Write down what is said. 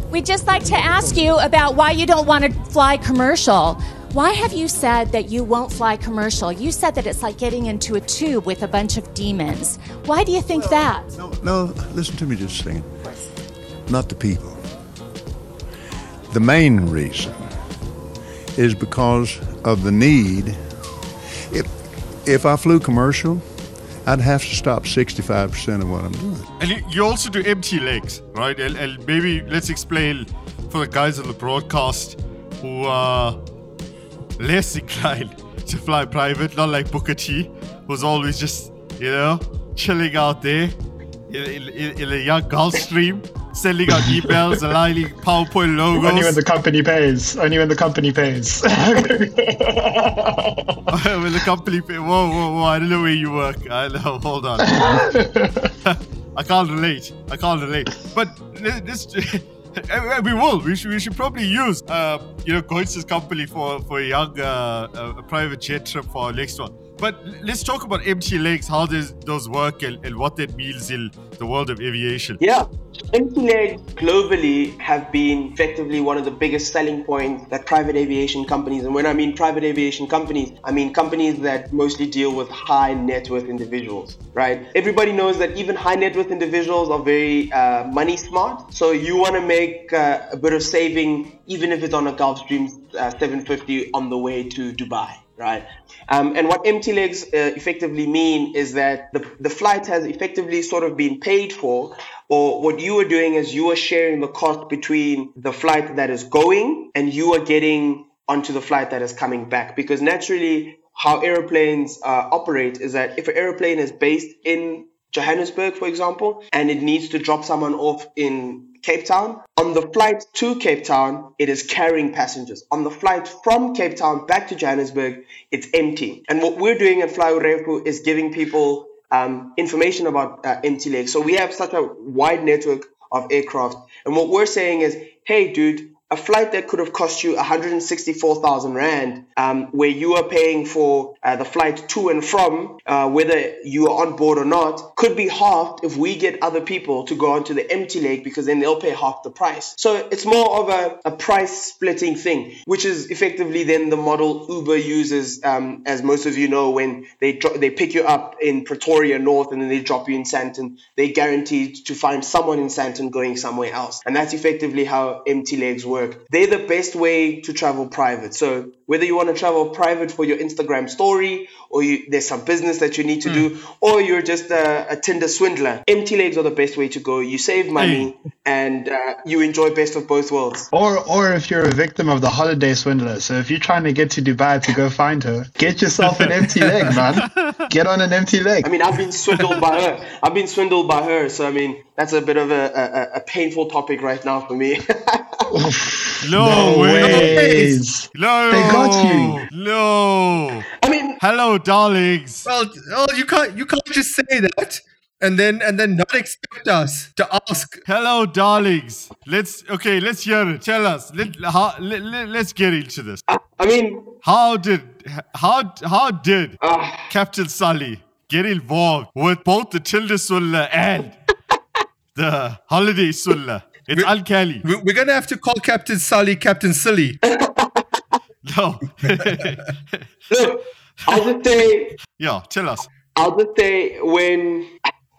We'd just like to ask you about why you don't want to fly commercial. Why have you said that you won't fly commercial? You said that it's like getting into a tube with a bunch of demons. Why do you think that? No, no, listen to me just a second. Not the people. The main reason is because of the need. If, if I flew commercial, I'd have to stop 65% of what I'm doing. And you- also do empty legs, right? And, and maybe let's explain for the guys on the broadcast who are less inclined to fly private, not like Booker T, who's always just, you know, chilling out there in, in, in a young Gulfstream, sending out emails, aligning PowerPoint logos. Only when the company pays. Only when the company pays. when the company pay, whoa, whoa, whoa, I don't know where you work. I know, hold on. I can't relate. I can't relate. But this, Uh, we will. We should. We should probably use, uh, you know, Goitz's company for for a young uh, a private jet trip for our next one. But let's talk about empty legs, how does those work, and, and what that means in the world of aviation. Yeah. Empty legs globally have been effectively one of the biggest selling points that private aviation companies, and when I mean private aviation companies, I mean companies that mostly deal with high net worth individuals, right? Everybody knows that even high net worth individuals are very uh, money smart. So you want to make uh, a bit of saving, even if it's on a Gulfstream uh, 750 on the way to Dubai right? Um, and what empty legs uh, effectively mean is that the, the flight has effectively sort of been paid for, or what you are doing is you are sharing the cost between the flight that is going and you are getting onto the flight that is coming back. Because naturally, how airplanes uh, operate is that if an airplane is based in Johannesburg, for example, and it needs to drop someone off in Cape Town. On the flight to Cape Town, it is carrying passengers. On the flight from Cape Town back to Johannesburg, it's empty. And what we're doing at Fly Urefu is giving people um, information about uh, empty legs. So we have such a wide network of aircraft. And what we're saying is, hey, dude, a flight that could have cost you 164,000 Rand, um, where you are paying for uh, the flight to and from, uh, whether you are on board or not, could be halved if we get other people to go onto the empty leg because then they'll pay half the price. So it's more of a, a price splitting thing, which is effectively then the model Uber uses, um, as most of you know, when they, dro- they pick you up in Pretoria North and then they drop you in Sandton, they're guaranteed to find someone in Sandton going somewhere else. And that's effectively how empty legs work work. They're the best way to travel private. So whether you want to travel private for your Instagram story, or you, there's some business that you need to mm. do, or you're just a, a, Tinder swindler, empty legs are the best way to go. You save money mm. and uh, you enjoy best of both worlds. Or, or if you're a victim of the holiday swindler, so if you're trying to get to Dubai to go find her, get yourself an empty leg, man. Get on an empty leg. I mean, I've been swindled by her. I've been swindled by her. So I mean, that's a bit of a, a, a painful topic right now for me. no, no ways. No. They got you. No. I mean, hello, darlings. Well, well, you can't you can't just say that and then and then not expect us to ask. Hello, darlings. Let's okay. Let's hear it. Tell us. Let how, let, let, us get into this. Uh, I mean, how did how how did uh, Captain Sully get involved with both the Tilda Sulla and the Holiday Sulla? It's Al Khali. We're gonna have to call Captain Sully Captain Silly. no. Look, I'll just say. Yeah, tell us. I'll just say when